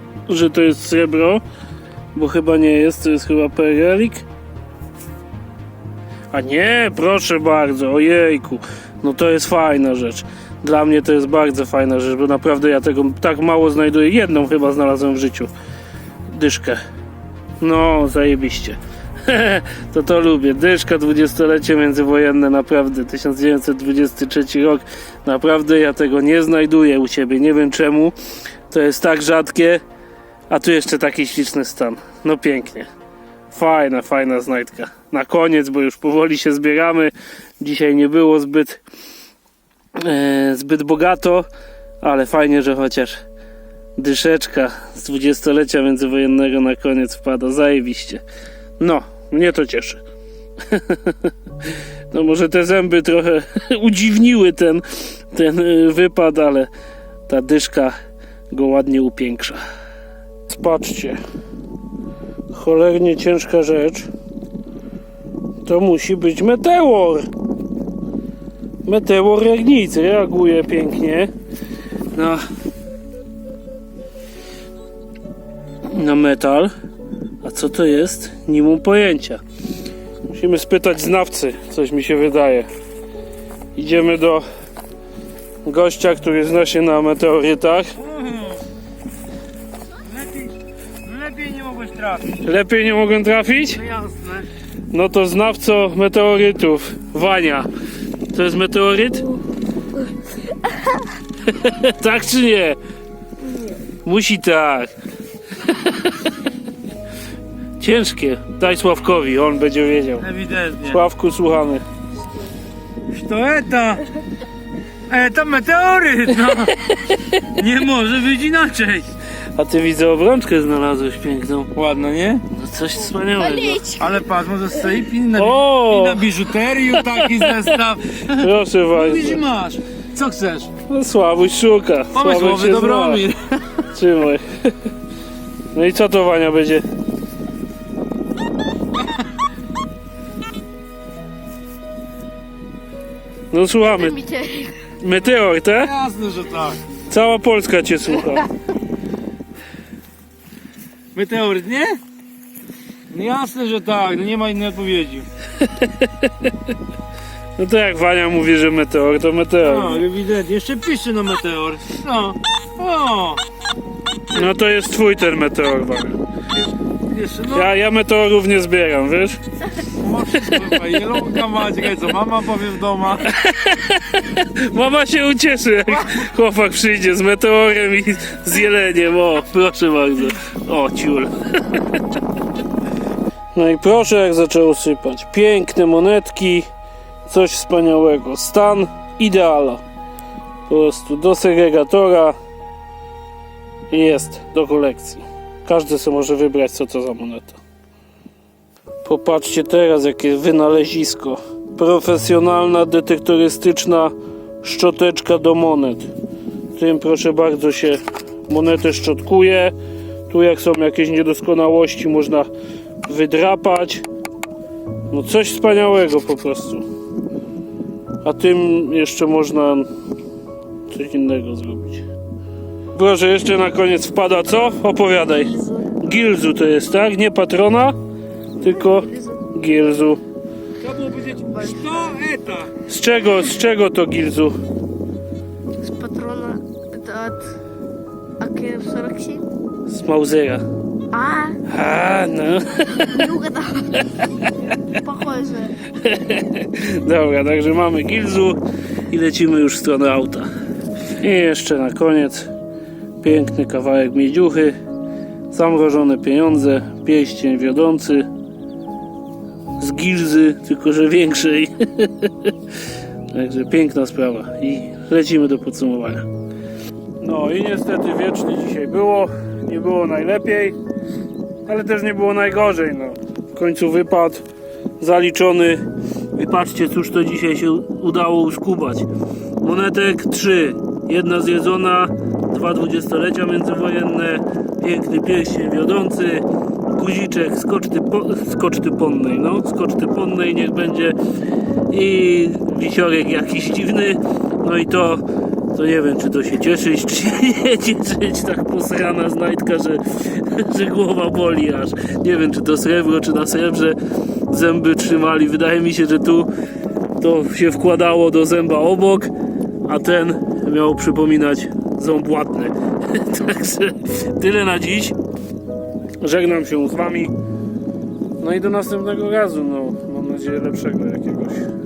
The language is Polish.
że to jest srebro, bo chyba nie jest, to jest chyba perelik. A nie, proszę bardzo, ojejku. No to jest fajna rzecz. Dla mnie to jest bardzo fajna rzecz, bo naprawdę ja tego tak mało znajduję. Jedną chyba znalazłem w życiu. Dyszkę. No, zajebiście. to to lubię. Dyszka, dwudziestolecie międzywojenne, naprawdę. 1923 rok. Naprawdę ja tego nie znajduję u siebie. Nie wiem czemu. To jest tak rzadkie. A tu jeszcze taki śliczny stan. No pięknie. Fajna, fajna znajdka. Na koniec, bo już powoli się zbieramy. Dzisiaj nie było zbyt, e, zbyt bogato, ale fajnie, że chociaż dyszeczka z dwudziestolecia międzywojennego na koniec wpada. Zajebiście. No, mnie to cieszy. no może te zęby trochę udziwniły ten, ten e, wypad, ale ta dyszka go ładnie upiększa. Spatrzcie cholernie ciężka rzecz, to musi być meteor. Meteor jak nic, reaguje pięknie na, na metal. A co to jest? Nie mam pojęcia. Musimy spytać znawcy, coś mi się wydaje. Idziemy do gościa, który zna się na meteorytach. Lepiej, lepiej nie mogłeś trafić. Lepiej nie mogę trafić? No jasne. No to znawco meteorytów, Wania. To jest meteoryt? tak czy nie? Musi tak. Ciężkie. Daj Sławkowi, on będzie wiedział. Ewidentnie. Sławku, słuchamy. To eta. Eta meteoryt, no. Nie może być inaczej. A ty widzę obrączkę znalazłeś piękną. Ładno, nie? No coś wspaniałego. Ale patrz, może sobie pin na, O! pin na biżuterię, taki zestaw. Proszę Widzisz, bardzo. masz. Co chcesz? No, Sławuś szuka. Sławek Pomysłowy się Dobromir. zna. Trzymaj. No i co to Wania będzie? No słuchamy. Meteor, tak? Jasne, że tak. Cała Polska cię słucha. Meteoryt, nie? No jasne, że tak. No nie ma innej odpowiedzi. No to jak Wania mówi, że meteor, to No, meteor. ewidentnie. Jeszcze pisze na meteor. No. O. No to jest twój ten meteor, Wania. Jeszcze, no. Ja, ja meteorów nie zbieram, wiesz? Wszystko tutaj. Jelonka co mama powie w domu. Mama się ucieszy, jak chłopak przyjdzie z meteorem i z jeleniem. O, proszę bardzo. O, ciul. No i proszę, jak zaczęło sypać. Piękne monetki, coś wspaniałego. Stan ideala. Po prostu do segregatora jest do kolekcji. Każdy sobie może wybrać, co to za moneta. Popatrzcie teraz, jakie wynalezisko. Profesjonalna, detektorystyczna szczoteczka do monet. Tym proszę bardzo się monetę szczotkuje. Tu jak są jakieś niedoskonałości można wydrapać. No coś wspaniałego po prostu. A tym jeszcze można coś innego zrobić. Proszę, jeszcze na koniec wpada co? Opowiadaj. Gilzu to jest, tak? Nie patrona, tylko gilzu. Trzeba było powiedzieć, to eta. Z czego, z czego to gilzu? Z patrona to od AK-47. Z Mauzera. A, A, no. nie Dobra, także mamy gilzu i lecimy już w stronę auta. I jeszcze na koniec piękny kawałek miedziuchy, zamrożone pieniądze, pierścień wiodący z gilzy, tylko że większej. także piękna sprawa i lecimy do podsumowania. No i niestety wiecznie dzisiaj było, nie było najlepiej, ale też nie było najgorzej. No. W końcu wypad zaliczony. I patrzcie, cóż to dzisiaj się udało uskubać. Monetek 3, jedna zjedzona, dwa dwudziestolecia międzywojenne, piękny pierścień wiodący, guziczek z koczty, po, ponnej, no, z ponnej niech będzie i wisiorek jakiś dziwny, no i to to nie wiem, czy to się cieszyć, czy nie cieszyć, tak posrana znajdka, że, że głowa boli aż. Nie wiem, czy to srebro, czy na srebrze zęby trzymali. Wydaje mi się, że tu to się wkładało do zęba obok, a ten miał przypominać ząb łatny. Także tyle na dziś. Żegnam się z Wami. No i do następnego razu. No, mam nadzieję lepszego jakiegoś,